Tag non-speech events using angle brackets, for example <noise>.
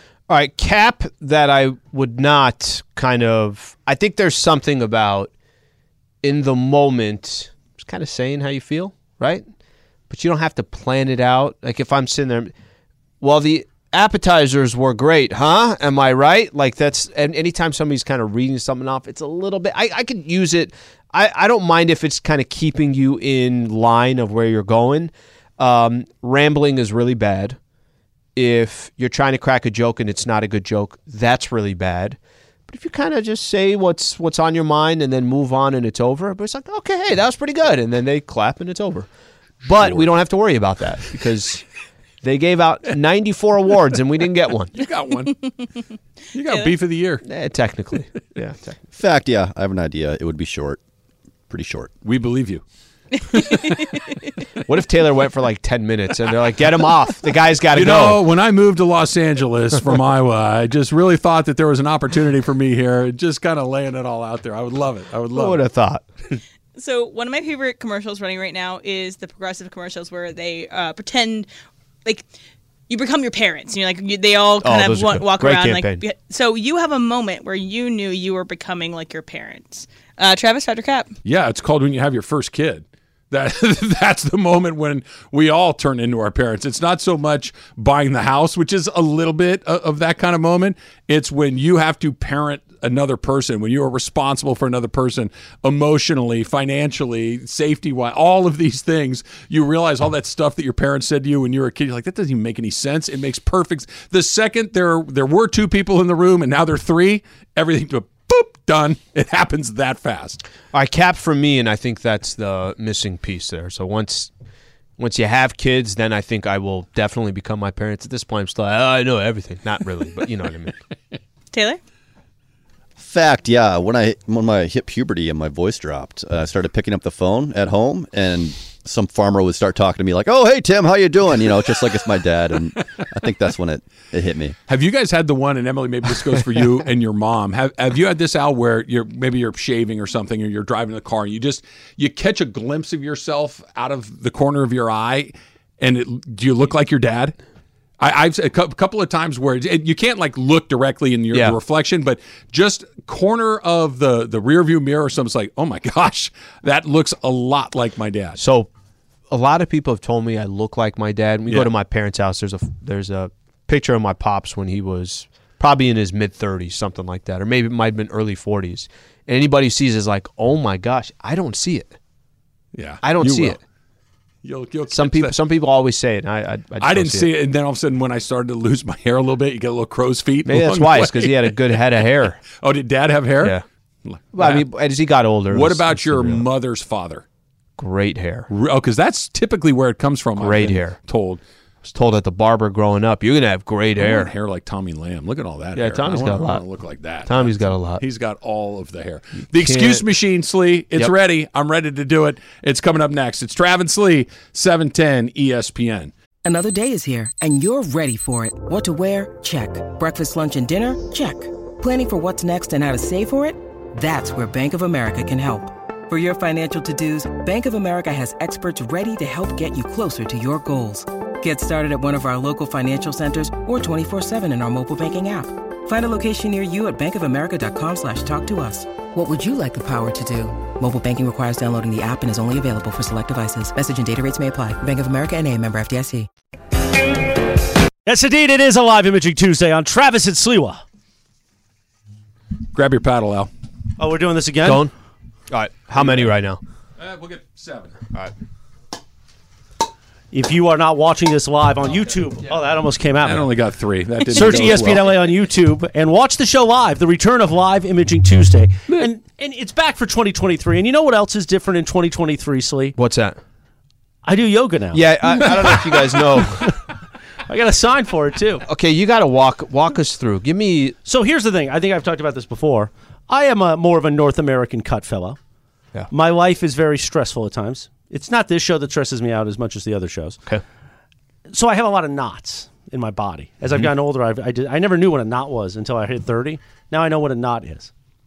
right, cap that I would not kind of. I think there's something about in the moment, just kind of saying how you feel, right? But you don't have to plan it out. Like if I'm sitting there, well, the appetizers were great, huh? Am I right? Like that's. And anytime somebody's kind of reading something off, it's a little bit. I, I could use it. I, I don't mind if it's kind of keeping you in line of where you're going. Um, rambling is really bad if you're trying to crack a joke and it's not a good joke, that's really bad. But if you kind of just say what's what's on your mind and then move on and it's over, but it's like, okay, hey, that was pretty good, and then they clap and it's over. But we don't have to worry about that because they gave out 94 awards and we didn't get one. You got one. You got Yeah. beef of the year. Eh, technically, yeah. technically. Fact, yeah, I have an idea. It would be short, pretty short. We believe you. What if Taylor went for like 10 minutes and they're like, get him off? The guy's got to you go. know, when I moved to Los Angeles from <laughs> Iowa, I just really thought that there was an opportunity for me here. Just kind of laying it all out there. I would love it. I would Who love would it. have thought? So one of my favorite commercials running right now is the progressive commercials where they uh, pretend like you become your parents. And you're like you, they Oh, all kind of those are wa- good. walk Great around like. campaign. be- So you have a moment where you knew you were becoming like your parents. Uh, Travis Patrick Cap. Yeah, it's called when you have your first kid. That <laughs> that's the moment when we all turn into our parents. It's not so much buying the house, which is a little bit o- of that kind of moment. It's when you have to parent another person, when you are responsible for another person emotionally, financially, safety wise, all of these things. You realize all that stuff that your parents said to you when you were a kid. You're like, that doesn't even make any sense. It makes perfect. The second there there were two people in the room and now there are three, everything boop done. It happens that fast. All right, cap for me, and I think that's the missing piece there. So once once you have kids, then I think I will definitely become my parents. At this point, I'm still like, oh, I know everything. Not really, but you know what I mean. Taylor. Fact, yeah. When I when I hit puberty and my voice dropped, uh, I started picking up the phone at home, and some farmer would start talking to me like, "Oh, hey Tim, how you doing?" You know, just like it's my dad. And I think that's when it, it hit me. Have you guys had the one? And Emily, maybe this goes <laughs> for you and your mom. Have Have you had this out where you're maybe you're shaving or something, or you're driving the car, and you just you catch a glimpse of yourself out of the corner of your eye, and it, do you look like your dad? I, I've a cou- couple of times where it, you can't like look directly in your Yeah. reflection, but just corner of the the rear view mirror, or something's like, oh my <laughs> gosh, that looks a lot like my <laughs> dad. So a lot of people have told me I look like my dad. When we Yeah. go to my parents' house, there's a there's a picture of my pops when he was probably in his mid 30s, something like that, or maybe it might have been early 40s. And anybody who sees it is like, oh my gosh, I don't see it. Yeah, I don't you see will. it. You'll, you'll Some catch people that. some people always say it. And I I, I, just I don't didn't it. see it, and then all of a sudden, when I started to lose my <laughs> hair a little bit, you get a little crow's feet. Maybe that's along the why. It's way. because he had a good head of hair. <laughs> Oh, did Dad have hair? Yeah. Well, I mean, as he got older, it What was- about it's your real- mother's father? great hair? I Re- Oh, because that's typically where it comes from. I've Great been hair. Told was told at the barber growing up, you're gonna have great I want hair. hair like Tommy Lamb. Look at all that. Yeah, hair. Tommy's I wanna- got a I wanna lot. Look like that. Tommy's got a lot. He's got all of the hair. The excuse machine, Slee. It's Yep. ready. I'm ready to do it. It's coming up next. It's Travis Slee, seven ten E ESPN. Another day is here, and you're ready for it. What to wear? Check. Breakfast, lunch, and dinner? Check. Planning for what's next and how to save for it? That's where Bank of America can help. For your financial to-dos, Bank of America has experts ready to help get you closer to your goals. Get started at one of our local financial centers or 24-7 in our mobile banking app. Find a location near you at bankofamerica.com slash talk to us. What would you like the power to do? Mobile banking requires downloading the app and is only available for select devices. Message and data rates may apply. Bank of America and a member FDIC. Yes, indeed, it is a live imaging Tuesday on Travis and Sliwa. Grab your paddle, Al. Oh, we're doing this again. Going? All right. How many right now? Uh, we'll get seven. All right. If you are not watching this live on YouTube, oh, that almost came out. That only got three. That didn't Search E go E as ESPN well. LA on YouTube and watch the show live. The return of live imaging Tuesday, and and it's back for 2023. And you know what else is different in 2023, Slee? What's that? I do yoga now. Yeah, I, I don't know if you guys know. I got a sign for it too. <laughs> Okay, you got to walk walk us through. Give me. So here's the thing. I think I've talked about this before. I am a more of a North American cut fellow. Yeah. My life is very stressful at times. It's not this show that stresses me out as much as the other shows. Okay. So I have a lot of knots in my body. As I've Mhm. gotten older, I've, I did. I never knew what a knot was until I hit thirty. Now I know what a knot is.